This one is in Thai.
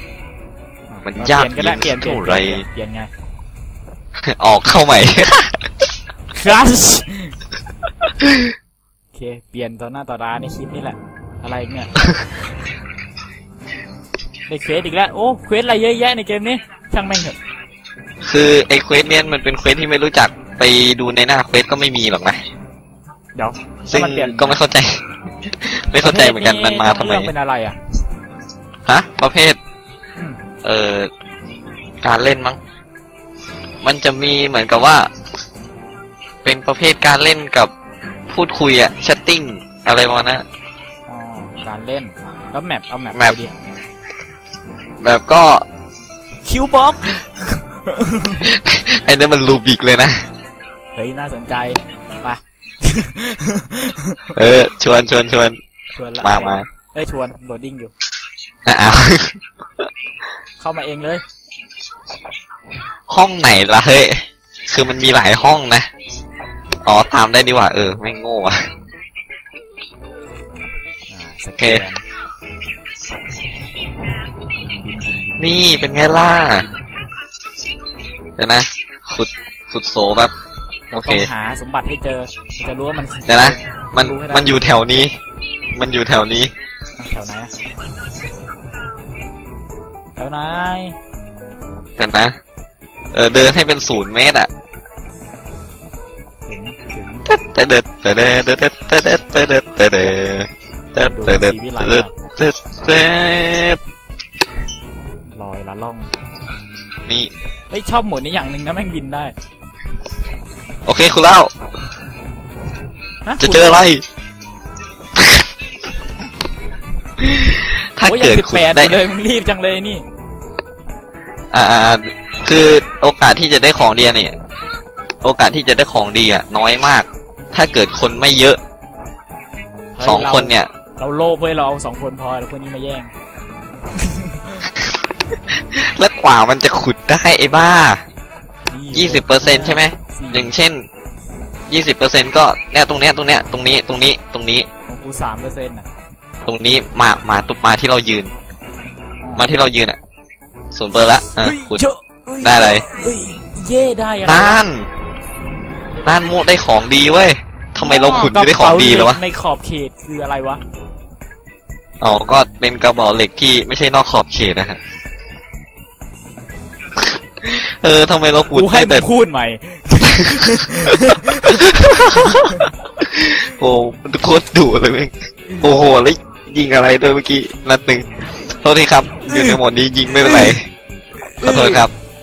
มันยากเปลี่ยนก็ได้เปลี่ยนเปลี่ยนเท่าไหร่เปลี่ยนไงออกเข้าใหม่ครัชโอเค เปลี่ยนต่อหน้าต่อตาในคลิปนี่แหละ อะไรเนี่ย ได้เควสอีกแล้ว โอ้เควสอะไรเยอะแยะในเกมนี้ ช่างแม่งเถอะคือไอ้เควสเนี่ยมันเป็นเควสที่ไม่รู้จักไปดูในหน้าเควสก็ไม่มีหรอกนะ เดี๋ยวซึ่งแล้วมันเปลี่ยนก็ไม่เข้าใจ ไม่เข้าใจเหมือนกันมันมาทำไมเรื่องเป็นอะไรอะ ฮะ ประเภทอืมเอ่อ การเล่นมั้ง มันจะมีเหมือนกับว่า เป็นประเภทการเล่นกับพูดคุยอะแชทติ้งอะไรประมาณนั้นอ๋อ การเล่น แล้วแมปเอาแมปแมปไปดิแบบก็คิวบ็อกไอ้นั่นมันรูบิกเลยนะ เฮ้ย น่าสนใจไป เออ ชวนชวนชวน ชวนละมามา เอ้ยชวนโหลดดิ้งอยู่อะเอาเข้ามาเองเลย ห้องไหนล่ะเฮ้ย คือมันมีหลายห้องนะ อ๋อ ตามได้ดีกว่า เออ ไม่งโง่อะอ่าสโอแกเคนนี่เป็นไงล่ะ เดี๋ยวนะ ขุด ขุดโสแบบ โอเค ต้องหาสมบัติให้เจอจะรู้ว่ามันเดี๋ยวนะ มันมันอยู่แถวนี้ มันอยู่แถวนี้ แถวไหนอะแถวไหน เดี๋ยวนะ เออ เดินให้เป็นศูนย์เมตรอะถึงถึงเตเด็ดเตเด็ดเตเด็ดเตเด็ดเตเด็ดเตเด็ดเตเด็ดเตเด็ดเตเด็ดเตเด็ดลอยละล่องนี่เฮ้ยชอบหมุนนี้อย่างหนึ่งนะแม่งบินได้ โอเคคุณเล่าฮจะเจออะไร ถ้าโอ้ยเกิดสิบคุณแปดได้เลยมึงรีบจังเลยนี่ อ่า คือโอกาสที่จะได้ของดีเนี่ย โอกาสที่จะได้ของดีอะ น้อยมาก ถ้าเกิดคนไม่เยอะเฮ้ยสองเราคนเนี่ย เราโลภเว้ยเราเอาสองคนพอแล้วคนนี้มาแย่ง แล้วกว่ามันจะขุดได้ไอ้บ้า นี่ยี่สิบเปอร์เซ็นใช่ไหมสี่ อย่างเช่นยี่สิบเปอร์เซ็นก็เนี่ยตรงเนี้ยตรงเนี้ยตรงนี้ตรงนี้ตรงนี้ของกูสามเปอร์เซ็นต์อะตรงนี้มามาตุกมาที่เรายืน มาที่เรายืนอะศูนย์เปอร์ละอะเฮ้ยขุดเจ้าเฮ้ยได้เลยเฮ้ยเย่ได้อะไรน่านน่านโมได้ของดีเว้ยทำไมเราขุดไม่ได้ของดีเลยวะในขอบเขตคืออะไรวะอ๋อก็เป็นกระบอกเหล็กที่ไม่ใช่นอกขอบเขตนะฮะเออทำไมเราขุดกูให้ได้มึแต่งพูดใหม่ โอ้มันโคตรดุเลยเว้ยโอ้โหแล้วยิงอะไรด้วยเมื่อกี้นัดหนึ่งโทษทีครับ อยู่ในโหมดนี้ยิงไม่เป็นไรขอโทษครับ